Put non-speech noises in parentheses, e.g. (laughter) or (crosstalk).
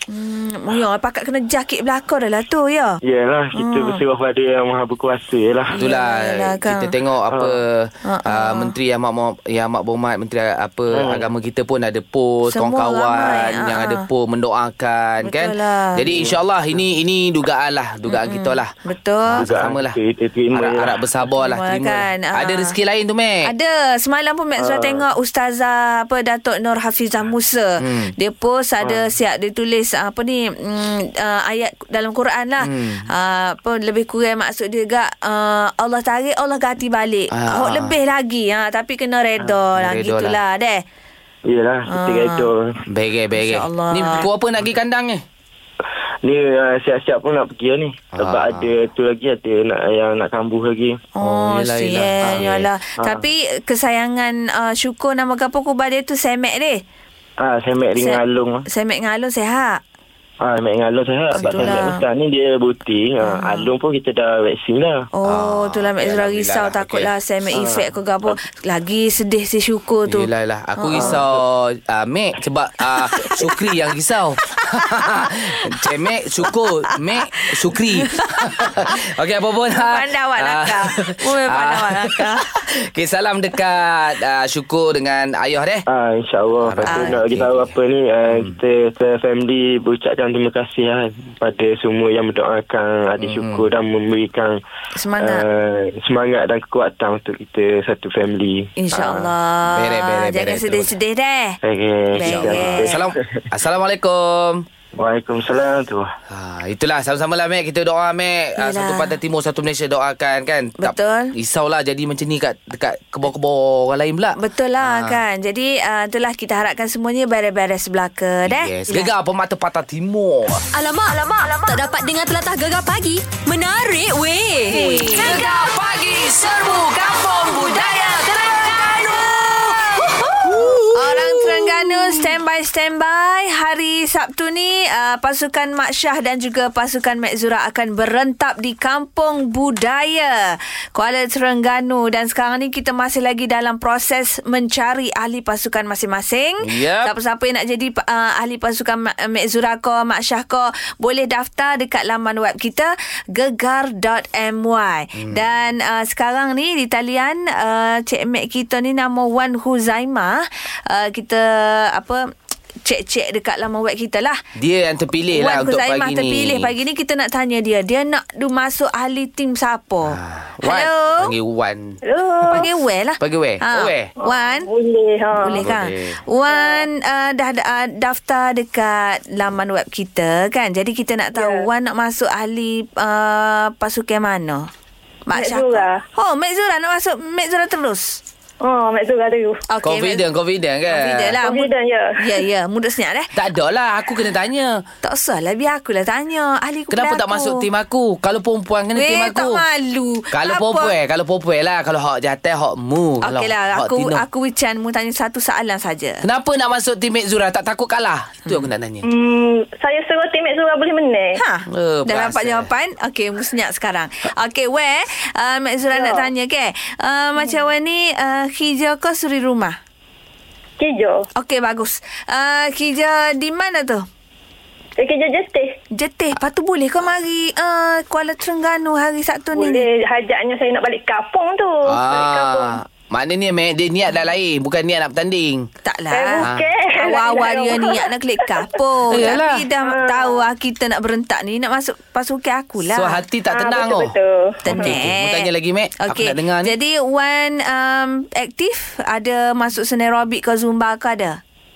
Hmm, ya, pakat kena jakit belakang dah lah tu ya. Yalah, kita Ah. berserah pada yang maha berkuasa lah. Itulah Yalah, kan. kita tengok apa Ha, uh, ha. uh, menteri yang amat Mo- yang amat berhormat menteri apa Hmm. uh. agama kita pun ada post Semua kawan-kawan ramai, yang ha, ada ha. post mendoakan Betul kan. lah. Jadi insyaallah ini ini dugaan lah dugaan hmm. kita lah. Betul Hmm. Dugaan Sama lah. kita terima Harap, lah. harap bersabar lah. Terima Terima kan, lah. ah. Ada rezeki lain tu, Mac. Ada semalam pun Mek Zura uh. tengok ustazah apa Datuk Nur Hafizah Musa. Hmm. Dia post ada uh. siap dia tulis ah, apa ni mm, uh, ayat dalam Quran lah. Hmm. Uh, apa lebih kurang maksud dia gak uh, Allah tarik Allah ganti balik. Ah. Uh. Oh, lebih lagi ha tapi kena reda uh. lah Reda gitulah deh. Yalah, kita Ah. reda. Begai, begai. InsyaAllah. Ni pukul apa nak pergi kandang ni? Ni uh, siap-siap pun nak pergi lah ni. Sebab Ah. ada tu lagi, ada nak, yang nak kambuh lagi. Oh, Oh, yelah, sial yelah. Ah. yalah. Ah. Tapi kesayangan uh, syukur nama gapo kubah dia tu Semek dia. Ah, semek dengan Se- alung lah. Semek dengan Alung sehat. Ha, Mek Ngalong sangat. Sebab Itulah. Mek Ustaz ni dia buti. Ha, Alung pun kita dah vaksin dah. Oh, Ah, tu lah Mek Zura Alhamdulillah risau lah. takutlah okay. saya make effect ke apa. Lagi sedih si syukur tu. Yelah lah Aku Ha, risau uh, Mek Sebab uh, Syukri yang risau (laughs) Cik Mek Syukur Mek Syukri (laughs) Okey apa pun ah, Pandai awak ah, nakal. Oh, pandai awak (laughs) ah, nakal. Okey salam dekat uh, Syukur dengan eh. Ayah deh Ah, InsyaAllah Lepas tu Ah, nak okey, bagi tahu okey. apa ni ah, Hmm. Kita se- family Berucapkan terima kasih lah Pada semua yang mendoakan Adik syukur dan memberikan Hmm. Semangat. ah, Semangat dan kekuatan Untuk kita satu family InsyaAllah. Ah. Beres, beres, Jangan beres. sedih-sedih deh. Ah, Okay Baik. Ya Salam Assalamualaikum (laughs) Waalaikumsalam tu Ha, itulah sama-sama lah Mek Kita doa Mek Yelah. ha, Satu Pantai Timur Satu Malaysia doakan kan Betul. tak, Risaulah jadi macam ni kat, Dekat kebor-kebor orang lain pula Betul lah Ah. kan. Jadi uh, itulah kita harapkan semuanya beres-beres belaka deh. Yes Gegar pemata patah timur Alamak, alamak, alamak. Tak dapat dengar telatah gegar pagi. Menarik weh. Gegar pagi serbu kampung budaya Terengganu. Orang Terengganu stand by stand by hari Sabtu ni uh, pasukan Mak Syah dan juga pasukan Mak Zura akan berentap di Kampung Budaya Kuala Terengganu dan sekarang ni kita masih lagi dalam proses mencari ahli pasukan masing-masing. Yep. Siapa-siapa yang nak jadi uh, ahli pasukan Mak, Mak Zura ko, Mak Syah ko, boleh daftar dekat laman web kita gegar.my. Hmm. Dan uh, sekarang ni di talian uh, cik mek kita ni nama Wan Huzaimah. Uh, kita apa cek-cek dekat laman web kita lah. Dia yang terpilih Wan lah Untuk Huzaimah pagi terpilih ni pagi ni kita nak tanya dia. Dia nak du masuk ahli tim siapa? Wan Hello. Panggil Wan Hello. Panggil Wan lah. Ah. Panggil Wan ha. Wan Wan. Boleh ha. Boleh kan? Boleh. Wan uh, dah uh, daftar dekat laman web kita kan. Jadi kita nak tahu yeah. Ya. Wan nak masuk ahli uh, pasukan mana? Mek Syakir. Zura. Oh, Mek Zura nak masuk Mek Zura terus. Oh, Mak Zura dulu. Okey. Confident Confident kan Confident lah. Confident, ya. Ya, ya. Mudah senyap eh. Tak ada lah Aku kena tanya Tak usah lah. Biar akulah tanya. Ahli aku Kenapa tak masuk tim aku Kalau perempuan kena tim Weh, aku tak malu. Kalau Apa? perempuan Kalau perempuan lah Kalau hak jatah Hak mu Kalau Okey lah. hak Aku, tino. aku Wican mu tanya satu soalan saja. Kenapa nak masuk teammate Zura? Tak takut kalah? Itu yang aku nak tanya. Hmm, saya suruh teammate Zura boleh menang. Ha. Eh, dah berasa. dapat jawapan. Okey, musnyak sekarang. Okey, weh, uh, Mak Zura Ya. nak tanya ke? Uh, macam awak ni uh, hijau ke suri rumah? Kijo. Okey, bagus. Uh, hijau di mana tu? Saya kerja justice. Jetih. Lepas tu boleh ke mari uh, Kuala Terengganu hari Sabtu ni? Boleh hajatnya saya nak balik kampung tu. Balik kampung. Ah, maknanya Mek, dia niat dah lain. Bukan niat nak bertanding. Eh, Taklah. bukan. Ah. (laughs) Awal-awal dia niat nak klik kapur. Yalah. Tapi dah tahu ah, kita nak berentak ni nak masuk pasukan lah. akulah. So, hati Ah, tak tenang betul, oh. betul. Tenang. Okey, okey. Mu tanya lagi, Mek. Aku Okey. nak dengar ni. Jadi, Wan um, aktif? Ada masuk seni aerobik ke Zumba ke ada?